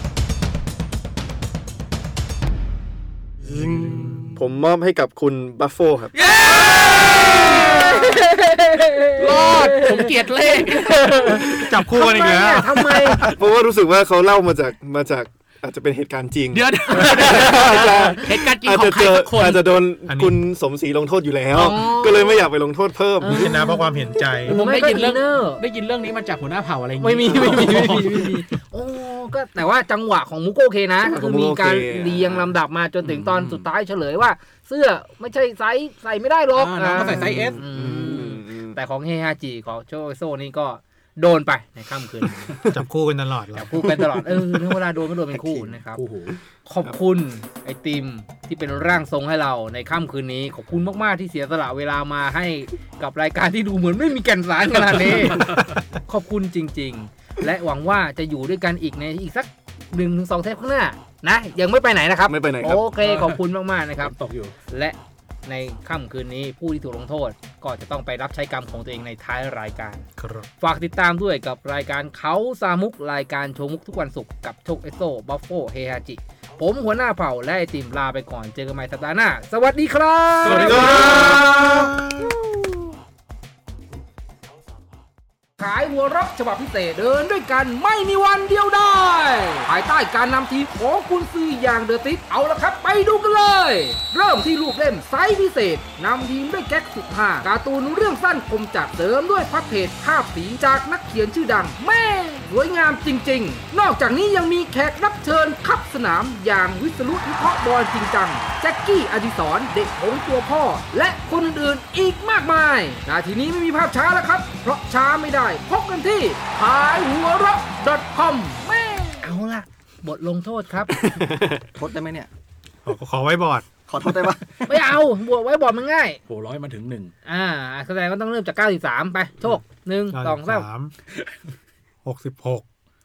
ผมมอบให้กับคุณบัฟโฟครับ รอด ผมเกลียดเลข จับคู่กันอีกแล้ว ทำไมอ่ะทำไม เพราะว่ารู้สึกว่าเขาเล่ามาจากมาจากอาจจะเป็นเหตุการณ์จริง เดี๋ยวเดี๋ยวเหตุการณ์จริง อาจ ขอ จะ งใคร เจอ สักคน อาจจะโดน อันนี้ คุณสมศรีลงโทษอยู่แล้ว อ๋อ ก็เลยไม่อยากไปลงโทษเพิ่ม ชนะเพราะความเห็นใจ ผมได้ยินเรื่อง ไม่ก็ inner ได้ยินเรื่องนี้มาจากหัวหน้าเผ่าอะไรอย่าง ไม่ มีไม่มีไม่ อ๋ มี อ ไม่มีโอ้ก็แต่ว่าจังหวะของมุกโอเคนะ จังหวะข คืออง มุก มี โอเค การเรียงลำดับมาจนถึงตอนสุดท้ายเฉลยว่า เสื้อไม่ใช่ไซส์ใส่ไม่ได้หรอก อ่าน้องก็ใส่ไซส์เอส อื อื ม มอืม แต่ของเฮฮาจีของโชโซนี่ก็โดนไปในค่ำคืน จับคู่กันตลอดเหรอ จับคู่กันตลอดเออเวลาโดนก็โดนเป็นคู่นะครับ โอ้โห ขอบคุณไอติมที่เป็นร่างทรงให้เราในค่ำคืนนี้ ขอบคุณมาก ๆ ที่เสียสละเวลามาให้กับรายการที่ดูเหมือนไม่มีแก่นสารขนาด นี้ ขอบคุณจริง ๆ และหวังว่าจะอยู่ด้วยกันอีกในอีกสักหนึ่งถึงสองเทปข้างหน้านะ ยังไม่ไปไหนนะครับ ไม่ไปไหนครับ โอเค ขอบคุณมาก ๆ นะครับ ตกอยู่ และในค่ำคืนนี้ผู้ที่ถูกลงโทษ ก็จะต้องไปรับใช้กรรมของตัวเองในท้ายรายการ ครับ ฝากติดตามด้วยกับรายการเขาซามุกรายการโชว์มุกทุกวันศุกร์กับโชคเอสโซบัฟโฟเฮฮาจิ ผมหัวหน้าเผ่าและไอติมลาไปก่อนเจอกันใหม่สัปดาห์หน้า สวัสดีครับ สวัสดีครับ ขายหัวเรักฉบับพิเศษเดินด้วยกันไม่มีวันเดียวได้ ภายใต้การนำทีมของคุณซืออย่างเดอะติกเอาละครับไปดูกันเลย เริ่มที่รูปเล่มไซส์พิเศษนำทีมด้วยแก๊กสุดฮาการ์ตูนเรื่องสั้นคมจัดเสริมด้วยพับเพจภาพสีจากนักเขียนชื่อดัง แม่สวยงามจริง ๆ นอกจากนี้ยังมีแขกรับเชิญขับสนามอย่างวิศรุวิเคราะห์บอลจริงจัง แจ็คกี้อดิสรเด็กของส์ตัวพ่อ และคนอื่นๆอีกมากมายนาทีนี้ไม่มีภาพช้าแล้วครับ เพราะช้าไม่ได้ พบกันที่ขายหัวเราะ .com แม่เอาล่ะ บทลงโทษครับ ทดได้ไหมเนี่ย ขอขอไว้บอร์ด ขอทดได้ปะ ไม่เอาบวกไว้บอดมันง่าย โหร้อยมาถึงหนึ่ง อ่าแสดงว่าต้องเริ่มจาก 93 ไปโชคหนึ่งสองสาม สามหกสิบหก